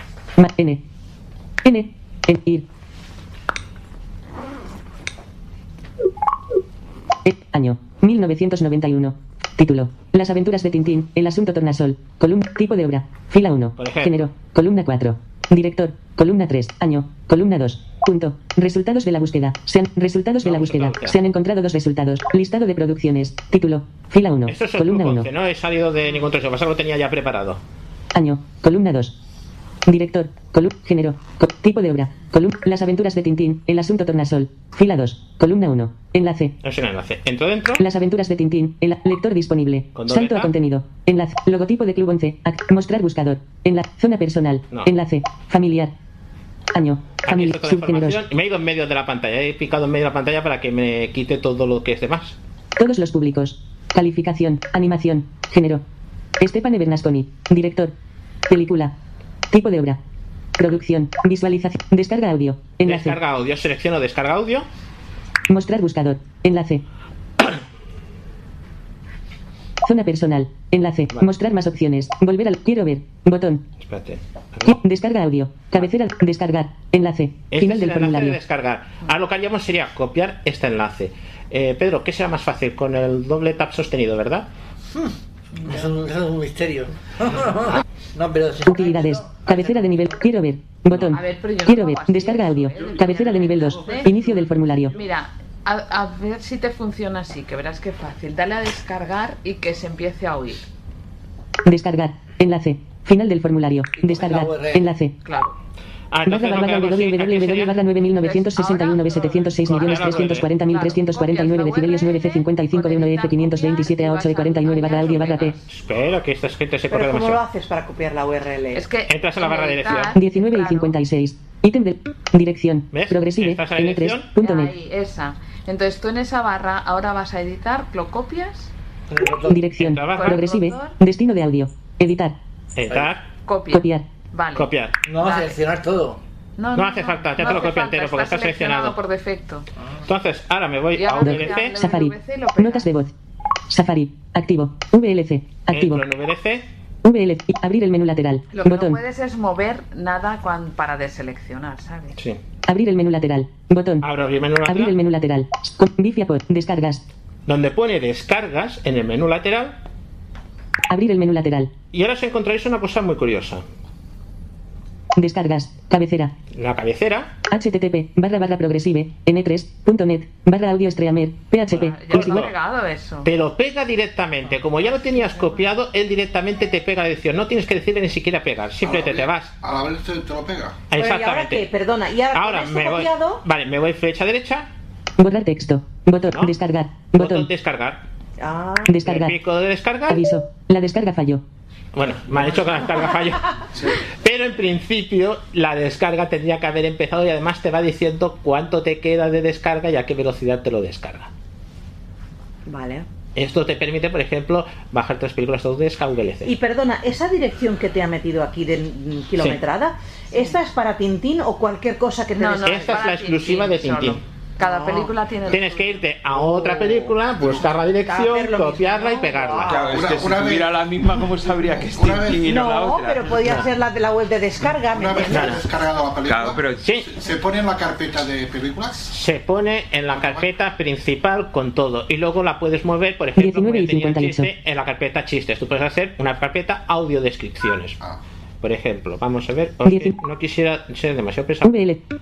Ma. N. N. N. Ir. E- Año. 1991. Título. Las aventuras de Tintín. El asunto tornasol. Columna. Tipo de obra. Fila 1. Por ejemplo. Género. Columna 4. Director. Columna 3. Año. Columna 2. Punto. Resultados de la búsqueda. Se han, resultados de la búsqueda. Se han encontrado dos resultados. Listado de producciones. Título. Fila 1. Esto es el Columna Club 1. 11. No he salido de ningún trozo. Pasado lo tenía ya preparado. Año. Columna 2. Director. Columna. Género. co- tipo de obra. Columna. Las aventuras de Tintín. El asunto tornasol. Fila 2. Columna 1. Enlace. No es un enlace. Entro dentro. Las aventuras de Tintín. El lector disponible. Con doble Salto A. a contenido. Enlace. Logotipo de Club 11. Ac- mostrar buscador. En la zona personal. No. Enlace. Familiar. Año. Aquí Familiar. está toda la Subgéneros. información. Me he ido en medio de la pantalla. He picado en medio de la pantalla para que me quite todo lo que es de más. Todos los públicos. Calificación. Animación. Género. Estepan Bernasconi. Director. Película. Tipo de obra. Producción. Visualización. Descarga audio. Enlace. Descarga audio. Selecciono descarga audio. Mostrar buscador. Enlace. Zona personal. Enlace. Mostrar más opciones. Volver al. Quiero ver. Botón. Espérate. Descarga audio. Cabecera. Descargar. Enlace. Este Final del es el enlace de formulario. descargar. Ahora lo que haríamos sería copiar este enlace. Eh, Pedro, ¿qué será más fácil? Con el doble tap sostenido, ¿verdad? Es un, es un misterio. no, pero si- Utilidades. Cabecera de nivel. Quiero ver. Botón. A ver, pero yo no Quiero lo ver. hago así, ¿eh? Descarga audio. Cabecera de nivel 2. Inicio del formulario. Mira, a, a ver si te funciona así, que verás que fácil. Dale a descargar y que se empiece a oír. Descargar. Enlace. Final del formulario. Descargar. Enlace. Claro. Ah, Barra entonces lo que barra hago es www barra 99619706 millones decibelios 9C 55 de 1F 527 a 8 y 49 barra audio barra P Espera, que esta gente se corre Pero ¿cómo lo demasiado. haces para copiar la URL? Es que Entras a la barra de dirección. 19 y 56 ítem de dirección progresive ¿Estás a la dirección? n3.net Ahí, esa. Entonces tú en esa barra ahora vas a editar, lo copias, dirección barra. progresive destino de audio editar Editar. copias. copiar Vale. Eh, Copiar. no, seleccionar todo. No, hace falta, ya te lo hace copio falta, entero porque está seleccionado. por defecto. Entonces, ahora me voy Ya a eh, lo VLC. que habla Safari. VLC lo Notas de voz. Safari. Activo. VLC. Activo. Entro en VLC. VLC. Abrir el menú lateral. Lo que no Botón. puedes es mover nada cuan- para deseleccionar, ¿sabes? Sí. Abrir el menú lateral. Botón. el menú lateral. Abrir el menú lateral. Con- Bifi Apple. Descargas. Donde pone descargas en el menú lateral. Abrir el menú lateral. Y ahora os encontráis una cosa muy curiosa. Descargas. Cabecera. La cabecera. http barra barra progresive n3.net barra audio streamer php Ya os lo No. he pegado eso. Te lo pega directamente. Como ya lo tenías copiado, él directamente te pega la edición. No tienes que decirle ni siquiera pegar. Simplemente te vas. A la vez te, te lo pega. Exactamente. qué? Perdona, ¿y ahora con esto me voy. copiado? Vale, me voy flecha derecha. borrar texto botón descargar Botón descargar. Ah. descargar pico de descargar aviso la descarga falló Bueno, me han hecho que la descarga fallo. Pero en principio la descarga tendría que haber empezado y además te va diciendo cuánto te queda de descarga y a qué velocidad te lo descarga. Vale. Esto te permite, por ejemplo, bajar tres películas dobles a VLC. Y perdona, esa dirección que te ha metido aquí de mm, kilometrada, ¿esta es para Tintín o cualquier cosa que te No, no, descargue? es Esta es para la Tintín exclusiva de Tintín. Cada Ah. película tiene. Tienes que irte a otra película, buscar la dirección, copiarla y pegarla. Claro, es que si tuviera la misma, ¿cómo sabría que es Tintín y no, la No, otra? pero podía ser la de la web de descarga. ¿me Una vez que has entiendes? descargado la película, Claro, pero se- se pone en la carpeta de películas. Se pone en la carpeta principal con todo y luego la puedes mover, por ejemplo, 19 y como tenía el 58. chiste, en la carpeta chistes. Tú puedes hacer una carpeta audio descripciones. Ah. Por ejemplo, vamos a ver, porque no quisiera ser demasiado pesado. Eh,